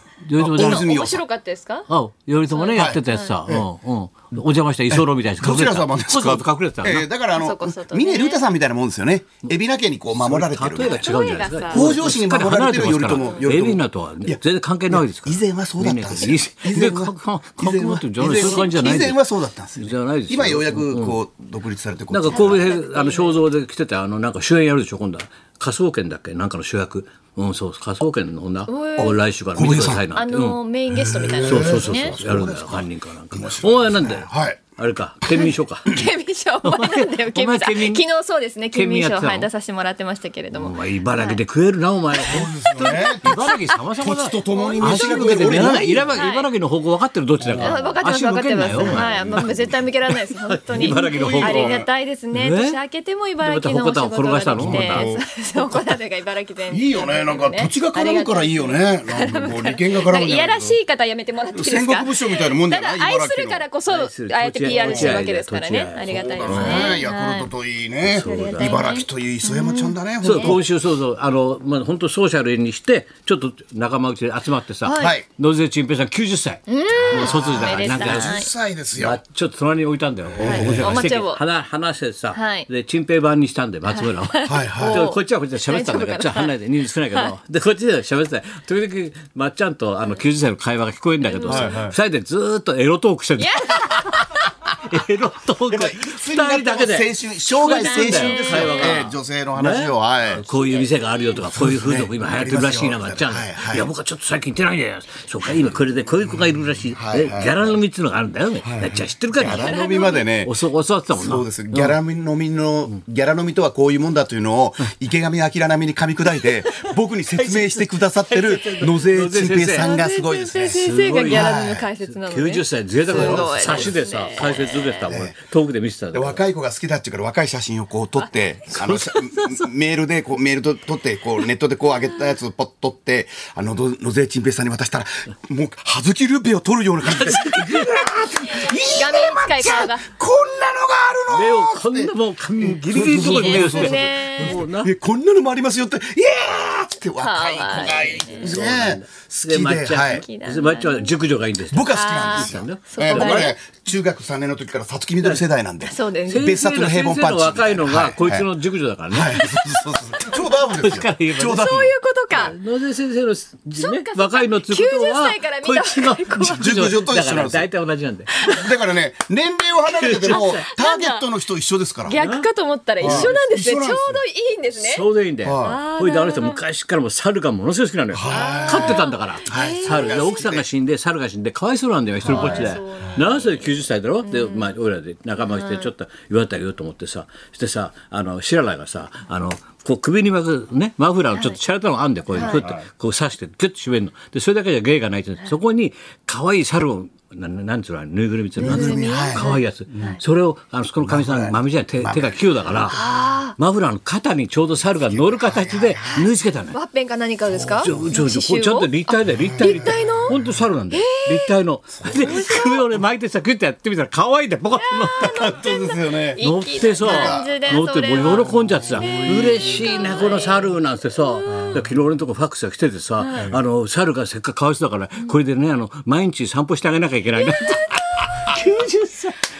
頼朝じゃない大泉洋面さん白。かったですかあ頼朝ねやってたやつさうんうんお邪魔した居候みたいなやつどちら様ですか。隠れてたえなえだからあそのこそこね峰竜太さんみたいなもんですよね。海老名家にこう守られてる。例えば違うんじゃないですか。北条氏に守られてる頼朝頼朝エビナとは全然関係ないですから。以前はそうだったんですよ。以前は関係ないってじゃないそういう感じじゃない以です前はそうだったんですよね。じゃないですよ今ようやくこう独立されてこなうんか神戸であの肖像で来ててあのなんか主演やるでしょ今度は科捜研だっけなんかの主役うんそう科捜研の女を来週から見てくださいなあんてうんのメインゲストみたいなそうそうそうねそうやるんだよ犯人かなんかお前なんだよはいあれか県民賞かケミ賞お前なんだよおケ前ミさんケミ昨日そうですねケミケミやっ賞てたのはい出させてもらってましたけれどおも前茨城で食えるなお前茨城様々だ土地と共に足が抜けてね茨城茨城の方向分かってるどっちだかあら分かってます足分か向っけてんまなすよお前はいまあ絶対向けられないです本当に茨城の方向ありがたいですねね年明けても茨城でまのお仕た事ができて鉾田を転がしたのそう鉾田というか茨城全いいよね。なんか土地が絡むからいいよね。なんかこう利権が絡むじゃなんいなかけどいやらしい方やめてもらっていいですか戦国武将みたいなもんじゃないただ愛するからこそあ愛するあやって PR してるわけですからね土地愛ありがたいですねねえヤクルトといいね、だね茨城という磯山ちゃんだね、そう本今週そうそうあのまあ本当ソーシャルにしてちょっと仲間内で集まってさ、はい野添陳平さん90歳もう卒だかおらめでなたんいか当10歳ですよ、まあちょっと隣に置いたんだよ、い面白お抹茶を話話してさ、はいで陳平版にしたんで松村を、はいはいでこっちはこっちで喋ってたんだけど大丈夫かなちょっと離れて入手してないけど、でこっちで喋ってた時々まっちゃんとあの90歳の会話が聞こえるんだけどさ、二人でずーっとエロトークしてるエロトークにな二って人もだけで青春生涯青春ですよ会話がええ女性の話を、はいこういう店があるよとか、こういう風俗今流行ってるらしいな、そうまっですちねゃん。はいはいいや、僕はちょっと最近行ってないんだよ。そうか、今これでこういう子がいるらしい。はいえギはいャラ飲みっていうのがあるんだよ。なっちゃん知ってるかギら。ャラ飲みまでねおそ教わってたもんな。そうですギャラ飲みのギャラ飲みとはこういうもんだというのを池上彰並みに噛み砕いて僕に説明してくださっ てる野瀬陳平さんがすごいですね先生がギャラの解説なのね90歳贅沢だすろごいです差ねしでさ解説でしたもん、遠くで見せてたんでだけど若い子が好きだっていうから若い写真をこう撮ってあのメールでこうメールと撮ってこうネットでこう上げたやつをポッと撮ってあのど野添陳平さんに渡したらもう葉月ルーペを撮るような感じでぐわーっていい画ね面ま使っいちゃ方んがこんな目のをがあるのこんなもう髪ギリギリのところに目をしそうですてねもうなえこんなのもありますよって、いやーって若い子かがわいいでね。好き抹で、茶はい。きだなで抹茶は熟女がいいんですよ僕は好きなんですよ。あえーーそうだ僕ねはね、中学3年の時からさつきみどり世代なんで。そうですね別冊の平凡パンチ。先生の若いのがこいつはの熟女だからね、はいはい、 そうそうそうそう。ちょうど合うんですから言えよ。ばちょうど合そういうことか。野添先生のす、っねかそっ、か若いのってこと90は歳から見たこいつの若い子は熟女熟女と一だ緒なかんらですよ大体同じなんでだからね、年齢を離れてても、 ターゲットの人一緒ですから。逆かと思ったら一緒なんです一ね。ち緒ょなんうですよどいいんですねち。ょうどいいんではほいであの人昔からもう猿がものすごい好きなのよ飼ってたんだから猿で奥さんが死んで猿が死んでかわいそうなんだよ一人ぼっちで7歳で90歳だろでまあ俺らで仲間してちょっと言われたよと思ってさしてさあの知らないがさあのこう首に巻くねマフラーのちょっとしゃれたのがあんでこういうのこうやってこう刺してギュッと締めるのでそれだけじゃ芸がないって言うんですそこに可愛い猿をなななんつうのあれぬいぐるみっていうのぬいぐるみはい可愛いやつそれをあのそこのかみさんまみじゃない手手が器用だからマフラーの肩にちょうど猿が乗る形で縫い付けたのよワッペンか何かですか？ちょちょちょこうちゃんと立体だよ立体立体の本当猿なんだよ立体ので首をね巻いてさグッてやってみたら可愛いんだよポコッと乗った本当ですよね。乗ってさ乗ってもう喜んじゃってさ嬉しいねこの猿なんてさだから昨日俺のとこファックスが来ててさあの猿がせっかくかわいそうだからこれでねあの毎日散歩してあげなきゃいけないなって